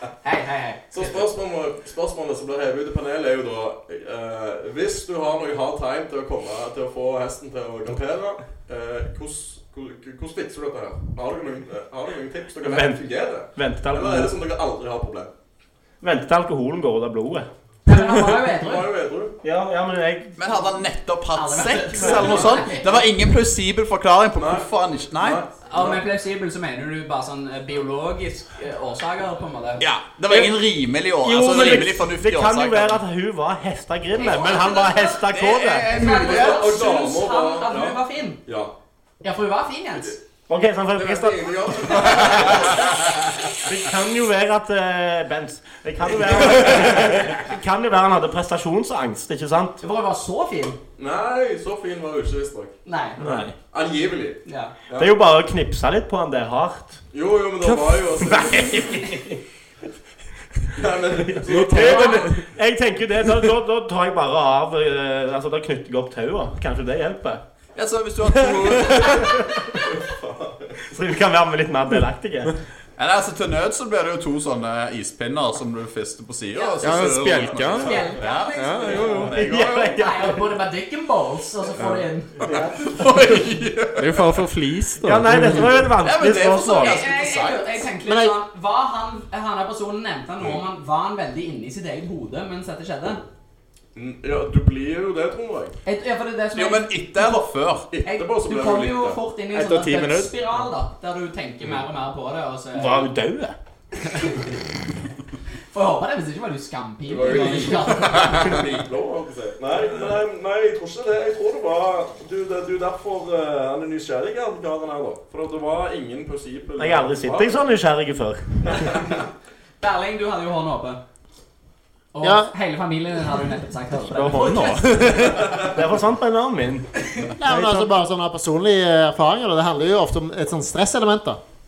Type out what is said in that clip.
Hei, hei, hei. så spørsmålet, spørsmålet som blir hevet ut i panelet, er jo da eh, Hvis du har noe hard time til å komme til å få hesten til å galoppere, eh, hvordan hvordan fikser du dette her? Har dere noen, eh, har dere noen tips dere vet Vent. fungerer? Vente Eller er til det alkoholen, som dere aldri har problem? vente til alkoholen går ut av blodet. Men han var jo Du edru. var jo edru. Ja, ja, men jeg Men hadde han nettopp hatt sex, eller noe sånt? Det var ingen plausibel forklaring på hvorfor han ikke Nei? Og med fleksibel så mener du bare sånn eh, biologisk eh, årsaker, på en måte. Ja, det var ingen rimelig år, Jo, altså men rimelig det, det fornuftig kan jo være årsak. at hun var hestegrinne, men han var hestakåte. er Men mulig. mulighet, og syns han damer var- at ja. hun var fin? Ja. Ja, for hun var fin, Jens. Ok, så han får Det vet register- jeg ingenting om. Det kan jo være at eh, Benz Det kan jo være Det kan jo være han hadde prestasjonsangst, ikke sant? For hun var så fin. Nei, så fin var hun ikke, visstnok. Nei. Nei. Angivelig. Ja. Det er jo bare å knipse litt på han der hardt. Jo, jo, men det var jo altså Nei, men så, Jeg tenker jo det, da, da, da tar jeg bare av eh, Altså, Da knytter jeg opp tauet. Kanskje det hjelper? Ja, så hvis du har to Så vi kan være med litt mer delaktige. Ja, nei, altså Til nød så blir det jo to sånne ispinner som du fister på sida. Ja, spjelka. Ja, Ja, jo, jo. Nei, og både med dick and balls, og så får du inn Det er jo fare for flis, da. Ja, nei, dette var jo et Ja, men vanskelig det er for så spørsmål. Jeg, vidt- jeg, jeg, jeg tenkte Men litt jeg- sånn Var han han der personen nevnte han nordmann, var han veldig inne i sitt eget hode mens dette skjedde? ja, du blir jo det, tror jeg. Jeg, ja, for det er det som Jo, jeg- men etter eller før? jeg, Etterpå du så blir det jo kommer jo litt det. fort inn i en Etter sånn ti minutter. dødsspiral, da, der du tenker mer og mer på det. Og så, Var hun død? Får jeg håpe det, hvis ikke var du skampipe. Det var jo når du ikke klarte- Blå, holdt jeg på å si. Nei, nei, nei, jeg tror ikke det. Jeg tror det var Du, det, du derfor eh, han er nysgjerrig, han karen her, da. For det var ingen plausibel Jeg har aldri sett deg så nysgjerrig før. Berling, du hadde jo hånda oppe. Og Ja. hele familien din hadde jo nettopp sagt det. Det forsvant på en arm min. Nei, men altså bare sånne personlige eh, erfaringer. da. Det handler jo ofte om et sånn stresselement. da